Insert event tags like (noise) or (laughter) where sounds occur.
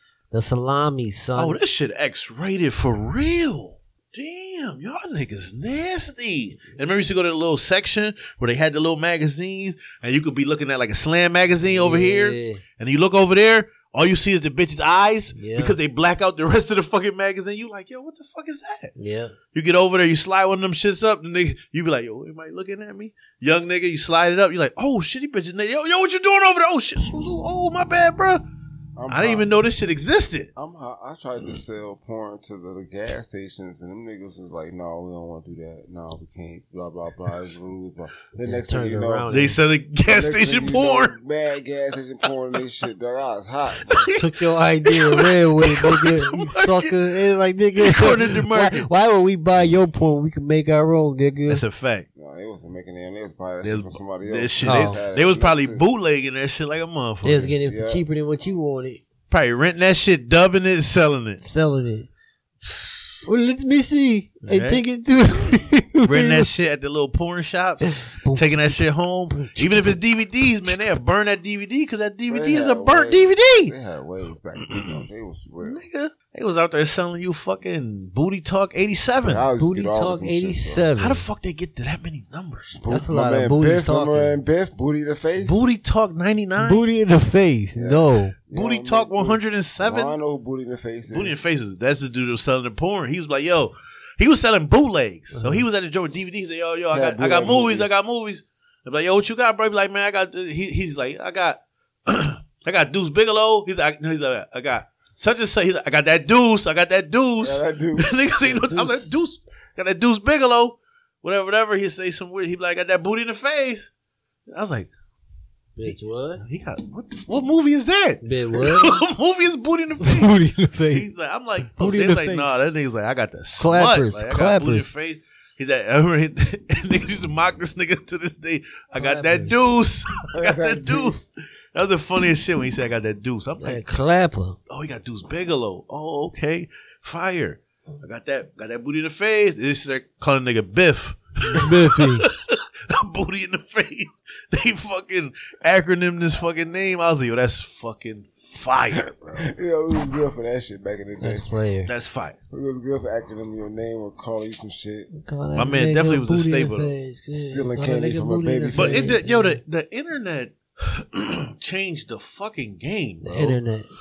The salami, son. Oh, this shit X-rated for real. Damn, y'all niggas nasty. And remember, you used to go to the little section where they had the little magazines, and you could be looking at like a slam magazine over here, Yeah. and you look over there, all you see is the bitch's eyes Yeah. because they black out the rest of the fucking magazine. You like, yo, what the fuck is that? (laughs) Yeah. You get over there, you slide one of them shits up, and nigga, you be like, yo, everybody looking at me? Young nigga, you slide it up, you like, oh shit, he bitches, nigga. yo, yo, what you doing over there? Oh shit, so- so- oh my bad, bro. I'm I didn't even know this shit existed. I'm hot. I tried to sell porn to the, the gas stations, and them niggas was like, "No, we don't want to do that. No, we can't." Blah blah blah. It's rules. Blah. The They next thing turned you know, around. They selling gas next thing station you porn. know, mad gas station porn. and This shit, dog. I (laughs) was hot. Took your idea and ran with it, nigga. to You market. sucker. It's like, nigga. (laughs) Cornered the market. Why, why would we buy your porn? We can make our own, nigga. That's a fact. No, they wasn't making them. They was buying that They shit was, from somebody that else. shit, Oh. they, they was probably bootlegging that shit like a They was motherfucker. getting it Yeah. for cheaper than what you wanted, Probably renting that shit, dubbing it, selling it. selling it. Well, let me see. And Yeah. take (laughs) it through. Renting (laughs) that shit at the little porn shops, taking that shit home. Even if it's DVDs, man, they'll burn that DVD because that DVD is a had burnt ways. DVD. They had ways back then. though. They was real. Nigga, they was out there selling you fucking booty talk eighty seven. I used to Booty get all of Talk them shit, though. 87. How the fuck they get to that many numbers? Bo- That's a my lot of man booties Biff, my talking. man Biff, booty the face. Booty talk ninety nine, booty, Booty in the face. Yeah. No. You know what I mean? talk one Booty- hundred and seven. Rondo booty the face. Booty and faces. That's the dude that was selling the porn. He was like, yo, he was selling bootlegs. So he was at the joint DVDs. He said, yo, yo, I Yeah, got, I got Uh-huh. bootleg movies, movies. I got movies. I'm like, yo, what you got, bro? He be like, man, I got. He, he's like, I got, (clears throat) I got Deuce Bigelow. He's like, he's like, I got such and such. He's like, I got that Deuce. I got that Deuce. Yeah, that dude. Niggas ain't no. I'm like Deuce. Got that Deuce Bigelow, whatever, whatever. He say some weird. He be like, got that booty in the face. I was like, Bitch, what? he got what? The, what movie is that? (laughs) (laughs) Bitch, what what? movie is booty in the face? Booty in the face. He's like, I'm like, Booty they in the like, face. nah. That nigga's like, I got the slut. Clappers, Like, I got booty in the clappers. face. He's like, (laughs) I remember he- niggas used to mock this nigga to this day. I got that Clappers. deuce. (laughs) I got that deuce. That was the funniest shit when he said, I got that deuce. I'm like, That clapper. Oh, he got Deuce Bigelow. Oh, okay. Fire. I got that got that booty in the face. They just start calling nigga Biff. (laughs) Biffy. booty in the face. (laughs) They fucking acronym this fucking name. I was like, yo, that's fucking fire, bro. Yeah, we was good for that shit back in the day. That's player. That's fire. We was good for acting them your name or calling you some shit. My man definitely was a staple, though. Stealing candy from a baby But face. it, the, yo, the, the internet (clears throat) changed the fucking game, The bro. internet.